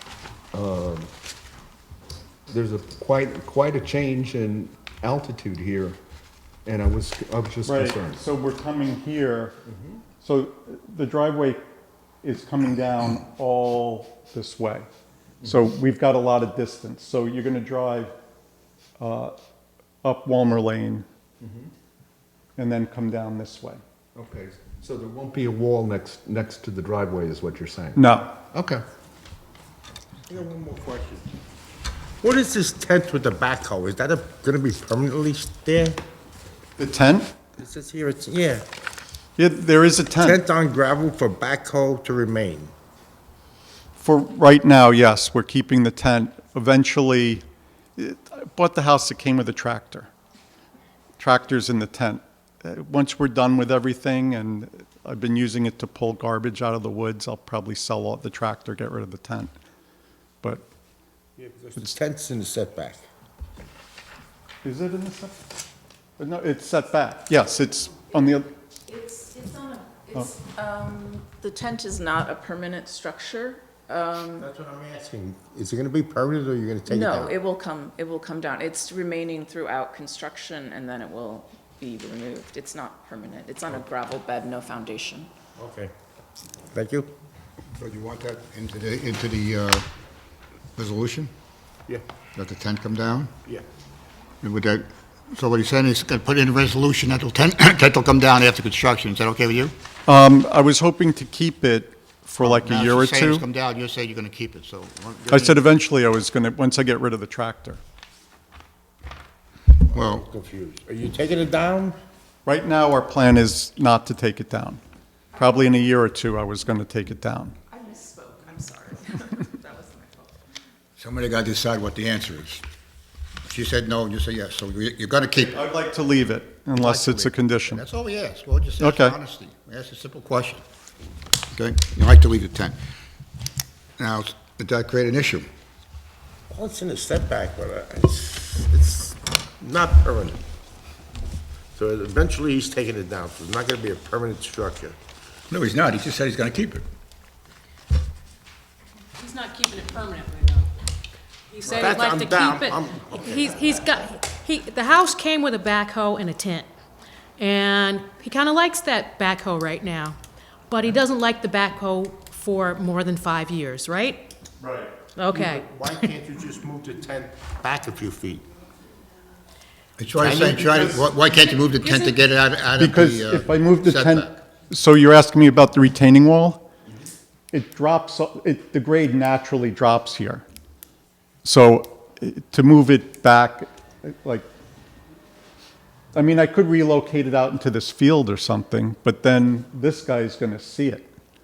uh, um, there's a quite, quite a change in altitude here, and I was, I was just Right, concerned. so we're coming here, so the driveway is coming down all this way. So we've got a lot of distance, so you're gonna drive uh, up Walmer Lane and then come down this way. Okay, so there won't be a wall next, next to the driveway, is what you're saying? No, Okay. I got one more question. What is this tent with the backhoe? Is that a- gonna be permanently there? the tent, It says here, it's, yeah, yeah, there is a tent. tent on gravel for backhoe to remain. For right now, yes, we're keeping the tent. Eventually, it- I bought the house that came with a tractor. Tractor's in the tent. Uh, Once we're done with everything, and I've been using it to pull garbage out of the woods, I'll probably sell all the tractor, get rid of the tent. But It's tents in the setback. is it in the set? Uh, No, it's set back. Yes, it's on the, oth- It's, it's on a, Oh. it's, um, the tent is not a permanent structure. That's what I'm asking. Is it gonna be permanent or you're gonna take it No, down? it will come, it will come down. It's remaining throughout construction and then it will be removed. It's not permanent. It's Oh. on a gravel bed, no foundation. Okay. Thank you. So you want that into the, into the uh, resolution? Yeah, Let the tent come down? yeah. And Would that, so what he's saying is gonna put in a resolution that the tent, tent will come down after construction. Is that okay with you? um, I was hoping to keep it for like a Oh, Now, year or she's saying it's two. come down, you're saying you're gonna keep it, so. why don't you- I said eventually I was gonna, once I get rid of the tractor. Well, Confused. Are you taking it down? Right now, our plan is not to take it down. Probably in a year or two, I was going to take it down. I misspoke, I'm sorry. That was my fault. somebody gotta decide what the answer is. She said no, and you say yes, so you- you're gonna keep it. I'd like to leave it unless it's a condition. That's all we ask. Well, just ask Okay. for honesty. We ask a simple question. Okay? You like to leave the tent. Now, did that create an issue? Well, it's in the setback, but uh, it's, it's not permanent. So eventually he's taking it down, so it's not gonna be a permanent structure. No, he's not. He just said he's gonna keep it. He's not keeping it permanently, though. He said That's- he'd like I'm to down. keep I'm- it. He's, he's got, he, the house came with a backhoe and a tent. And he kinda likes that backhoe right now, but he doesn't like the backhoe for more than five years, right? Right. Okay. Why can't you just move the tent back a few feet? It's why I Can said, you- try to, why- why can't you move the tent to get it out, out of the uh, Because if I move the tent, setback? so you're asking me about the retaining wall? It drops, it, the grade naturally drops here. So eh, to move it back, eh, like, I mean, I could relocate it out into this field or something, but then this guy's going to see it